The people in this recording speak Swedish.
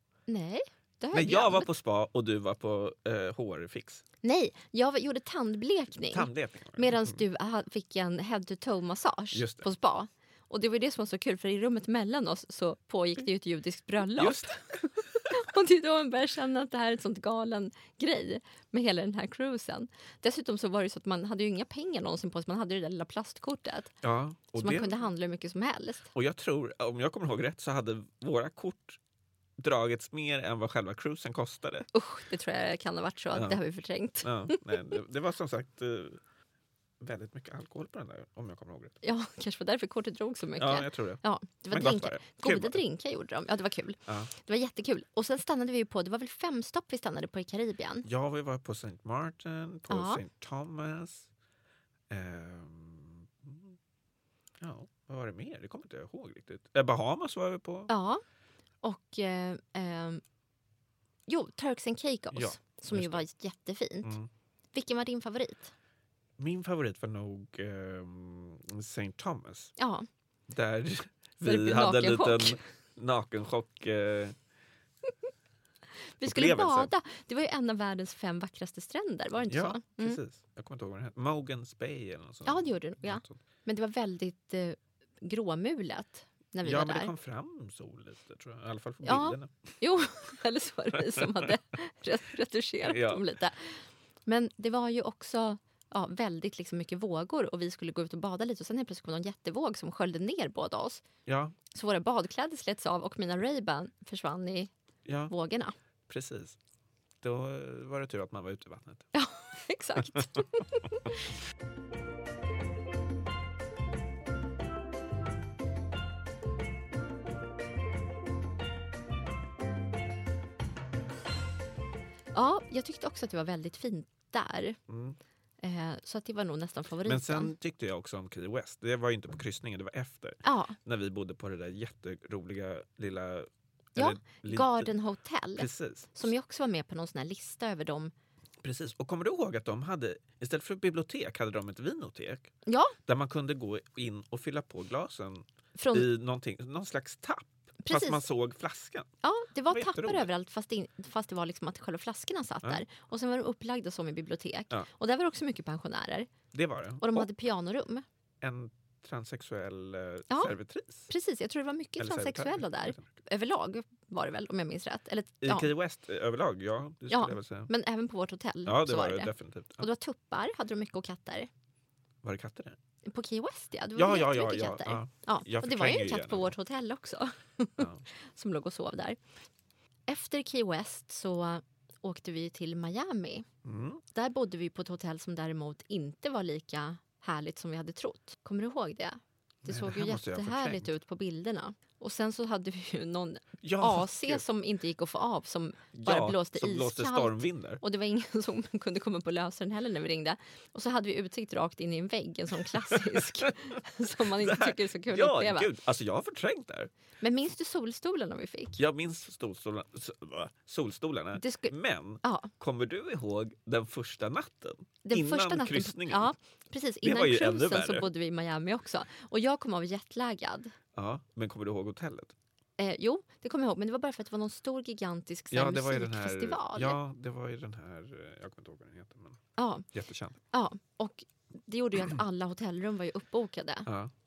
Nej, det har Nej, glömt. jag var på spa och du var på eh, hårfix. Nej, jag var, gjorde tandblekning Tandletning. var det. medan Mm. du ah, fick en head to toe massage Just det. på spa. Och det var ju det som var så kul för i rummet mellan oss så pågick det ju ett judiskt bröllop. Just det. Och det är då man börjar känna att det här är ett sånt galen grej med hela den här cruisen. Dessutom så var det ju så att man hade ju inga pengar någonsin på sig. Man hade ju det där lilla plastkortet. Ja, och, så man det, kunde handla hur mycket som helst. och jag tror, om jag kommer ihåg rätt, så hade våra kort dragits mer än vad själva cruisen kostade. Usch, det tror jag kan ha varit så. Ja. Det har vi förträngt. Ja, nej, det, det var som sagt eh, väldigt mycket alkohol på den där, om jag kommer ihåg rätt. Ja, kanske var därför kortet drog så mycket. Ja, Ja, jag tror det. det var Men gott drinkar. var det. Kul Goda var det. drinkar gjorde de. Ja, det var kul. Ja. Det var jättekul. Och sen stannade vi ju på, det var väl fem stopp vi stannade på i Karibien? Ja, vi var på St. Martin, på Ja. St. Thomas. Ehm, ja, vad var det mer? Det kommer inte jag ihåg riktigt. Eh, Bahamas var vi på. Ja. Och... Eh, eh, jo, Turks and Caicos. Ja, som ju just var jättefint. Mm. Vilken var din favorit? Min favorit var nog ehm, St. Thomas. Ja, Där det vi blev hade en liten nakenchock. nakenchock. Eh, vi skulle upplevelse. bada. Det var ju en av världens fem vackraste stränder, var det inte ja, så? Mm. precis. Jag kommer inte ihåg vad den hette. Mogans Bay eller något sånt. Ja, det gjorde det nog, ja. Något sånt. Men det var väldigt eh, gråmulet när vi ja var men där. det kom fram sol lite tror jag. I alla fall på Ja. bilderna. Jo, eller så var det vi som hade ret- retuscherat Ja. dem lite. Men det var ju också ja, väldigt liksom mycket vågor och vi skulle gå ut och bada lite och sen helt plötsligt kom någon jättevåg som sköljde ner båda oss. Ja, Så våra badkläder slets av och mina Ray-Ban försvann i ja vågorna. precis. Då eh, var det tur att man var ute i vattnet. Exakt. ja, jag tyckte också att det var väldigt fint där. Mm. Eh, så att det var nog nästan favoriten. Men sen tyckte jag också om Key West. Det var ju inte på kryssningen, det var efter. ja, När vi bodde på det där jätteroliga lilla... Ja, eller lite- Garden Hotel. Precis. Som ju också var med på någon sån här lista över dem. Precis. Och kommer du ihåg att de hade, istället för bibliotek, hade de ett vinotek. Ja, Där man kunde gå in och fylla på glasen från, i någonting, någon slags tapp. Precis. Fast man såg flaskan. Ja, det var Det var tappar jätteroligt. överallt fast det, in- fast det var liksom att själva flaskorna satt Ja. där. Och sen var de upplagda som i bibliotek. Ja. Och där var det också mycket pensionärer. Det var det. Och de hade pianorum. en transsexuell eh, Ja. servitris. Precis, jag tror det var mycket Eller transsexuella där. servitör. Överlag var det väl, om jag minns rätt. Eller, I ja. Key West eh, överlag, ja. Det skulle Ja. jag väl säga. Men även på vårt hotell Ja, det så var det definitivt. Och Ja. det var tuppar, hade de mycket och katter. Var det katter där? På Key West ja, det var Ja, ja, ja. jättemycket ja, katter. ja. Ja, Jag och det var ju en förtränger ju katt på gärna. vårt hotell också Ja. som låg och sov där. Efter Key West så åkte vi till Miami. Mm. Där bodde vi på ett hotell som däremot inte var lika härligt som vi hade trott. Kommer du ihåg det? Det Nej, såg det ju här måste jag ha jättehärligt förträngt. ut på bilderna. Och sen så hade vi ju någon Ja, AC gud. som inte gick att få av som bara ja, blåste som blåste iskallt. stormvindar. Och det var ingen som kunde komma på lösaren heller när vi ringde. Och så hade vi utsikt rakt in i en vägg, en sån klassisk som man inte Det här- tycker är så kul att ja, uppleva. gud. Alltså jag har förträngt det här. Men minns du solstolarna vi fick? Jag minns solstolarna. s- va? solstolarna. Det skulle- Men Ja, kommer du ihåg den första natten? den Innan första natten, kryssningen? Ja, precis. Det var Innan ju ännu cruisen så värre. bodde vi i Miami också. Och jag kom av jetlaggad. Ja, men kommer du ihåg hotellet? Eh, jo, det kommer jag ihåg. Men det var bara för att det var någon stor gigantisk så här, musikfestival. Ja, det var ju den här... eh, Jag kommer inte ihåg vad den heter, men Ja, jättekänd. ja, och det gjorde ju att alla hotellrum var ju uppbokade. Ja.